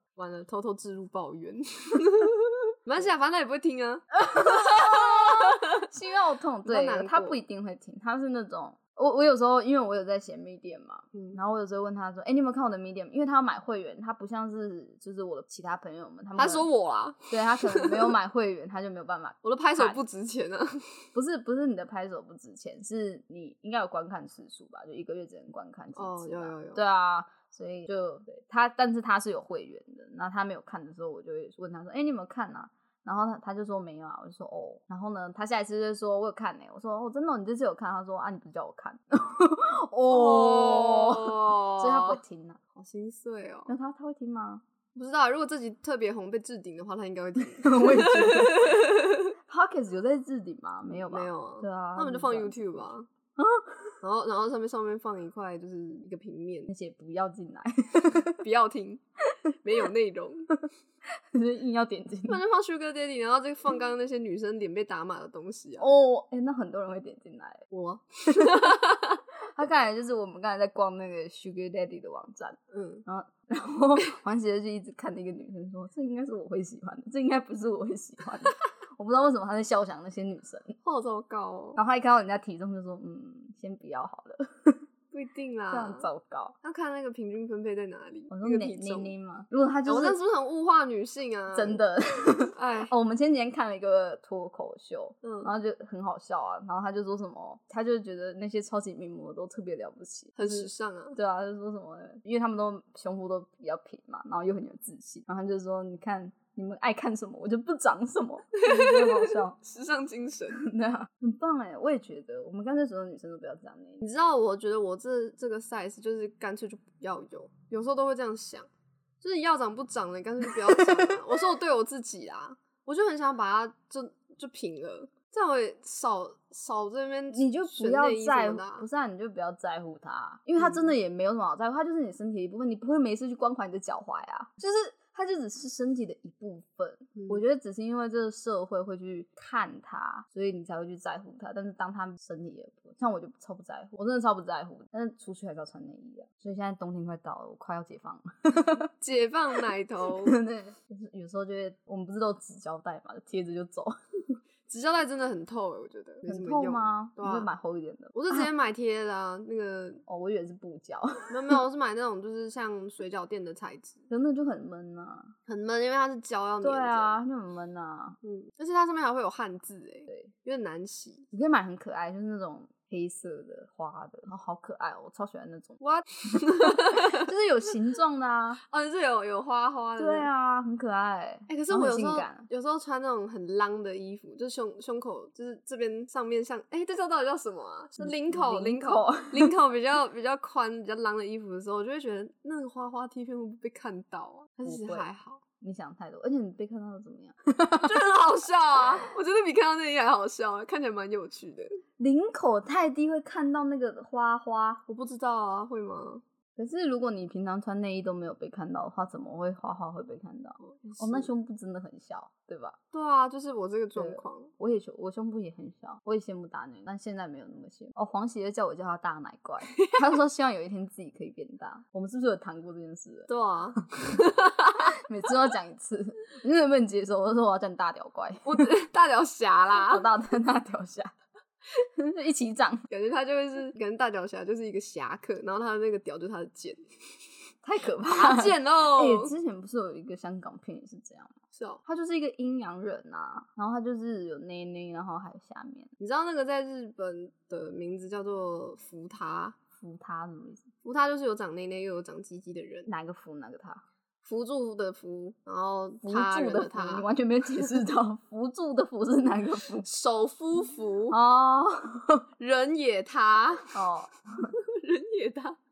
完了，偷偷置入抱 怨。没关系啊，反正他也不会听啊。心肉痛，比较对难，他过不一定会听，他是那种我我有时候因为我有在写 Medium 嘛，嗯然后我有时候问他说，哎、你有没有看我的 Medium？因为他要买会员，他不像是就是我的其他朋友们，他们他可说能我啦，对他可能没有买会员，他就没有办法。我的拍手不值钱啊。不是不是你的拍手不值钱，是你应该有观看次数吧？就一个月只能观看几次吧、哦有有有对啊。所以就对他，但是他是有会员的。然后他没有看的时候，我就会问他说：“哎、你有没有看啊？”然后他他就说没有啊，我就说哦。然后呢，他下一次就说我有看呢、我说哦真的哦、你这次有看？他说啊，你不是叫我看 哦，所以他不会听啊。好心碎哦。那他他会听 吗？不知道，如果自己特别红被置顶的话，他应该会听。 我也觉 得 Pockets 有在置顶吗？没有吧？没有啊，对啊，他们就放这样 YouTube 吧。然后，然后上面上面放一块就是一个平 面，而且不要进来，不要听，没有内容。 就是硬要点进来不。然就放 Sugar Daddy，然后再放刚刚那些女生脸被打码的东西啊。哦，哎、那很多人会点进来。我，他刚才就是我们刚才在逛那个 Sugar Daddy 的网站，嗯，然后然 后黄姐就一直看那个女生说，这应该是我会喜欢的，这应该不是我会喜欢的。 我不知道为什么他在笑想那些女生，好糟糕哦，然后他一看到人家体重就说，嗯，先不要好了，不一定这啦样，糟糕。要看那个平均分配在哪里，我说嗯那个妮体妮重。妮嘛，如果他哎就我那是是不是很物化女性 啊？真，的， 哎，哦，我们前几天看了一个脱口秀，嗯然，后就很好笑啊，然后他就说什么，他就觉得那些超级名模都特别了不起，很就是时尚啊。对啊，就说什么，因为他们都胸部都比较平嘛，然后又很有自信，然后他就说，你看你们爱看什么，我就不长什 么，我就觉得很好笑， 时尚精神，对啊，很棒哎，我也觉得，我们干脆所有女生都不要这样你哎，知道？我觉得我这这个 size 就是干脆就不要有，有时候都会这样想，就是要长不长的，干脆就不要长啊、 我说我对我自己啊，我就很想把它就就平了，这样我也少少这边你就不选要内衣什嗯在么乎的啊，不是啊，你就不要在乎他，因为他真的也没有什么好在乎，他就是你身体的一部分，你不会没事去关怀你的脚踝啊，就是他就只是身体的一部分，嗯我觉得只是因为这个社会会去看他，所以你才会去在乎他。但是当他身体也不像我就超不在乎，我真的超不在乎。但是出去还是要穿内衣啊。所以现在冬天快到了，我快要解放了。，解放奶 头对，就是有时候就会，我们不是都有纸胶带嘛，就贴着就走，纸胶带真的很透、欸，我觉得没什很么痛用？吗？对你会啊买厚一点的。我是 直接买贴的啊，那个哦，我以为是布胶， 没有没有，我是买那种就是像水饺店的材质，真的就很闷啊。很闷，因为它是胶要粘对着啊，，就很闷啊。嗯，而且它上面还会有汉字哎、对，有点难洗。，你可以买很可爱，就是那种黑色的花的，然后好可爱、哦，我超喜欢那种 What？就是有形状的啊。 哦，你是有有花花的。对。啊，很可爱。哎、可是然后我很有时性候感啊有时候穿那种很浪的衣服，就是胸胸口就是这边上面像，哎、这叫到底叫什么啊？是嗯领口，领领口口，领口比较比较宽、比较浪的衣服的时候，我就会觉得那个花花 T 片会不会被看到啊？但是不其实会还好，你想太多，而且你被看到的怎么样？就很好笑啊！我觉得比看到那衣还好笑、啊，看起来蛮有趣的。领口太低会看到那个花花，我不知道啊，会吗？可是如果你平常穿内衣都没有被看到的话，怎么会花花会被看到？哦，那是胸部真的很小，对吧？对啊，就是我这个状对况，我也胸，我胸部也很小，我也羡慕大奶，但现在没有那么羡慕。哦，黄喜就叫我叫他大奶 怪，他说希望有一天自己可以变大。我们是不是有谈过这件事了？对啊，每次都要讲一次，你能不能接受？我就说我要叫你大屌怪，我 大脚侠啦我，大 大大屌侠，就一起长。感觉他就会是，感觉大脚侠就是一个侠客，然后他的那个屌就是他的剑，太可怕拔了。 剑哎、哦，之前不是有一个香港片也是这样吗，是哦。他就是一个阴阳人啊，然后他就是有内内，然后还有下面你知道那个在日本的名字叫做福他，扶他什么意思？福他就是有长内内又有长鸡鸡的人，哪个扶哪个他？扶住的扶，然后扶他住人的扶，他你，完全没有解释 到扶住的扶是哪个扶？手夫扶， 哦人也他，哦， 人也他，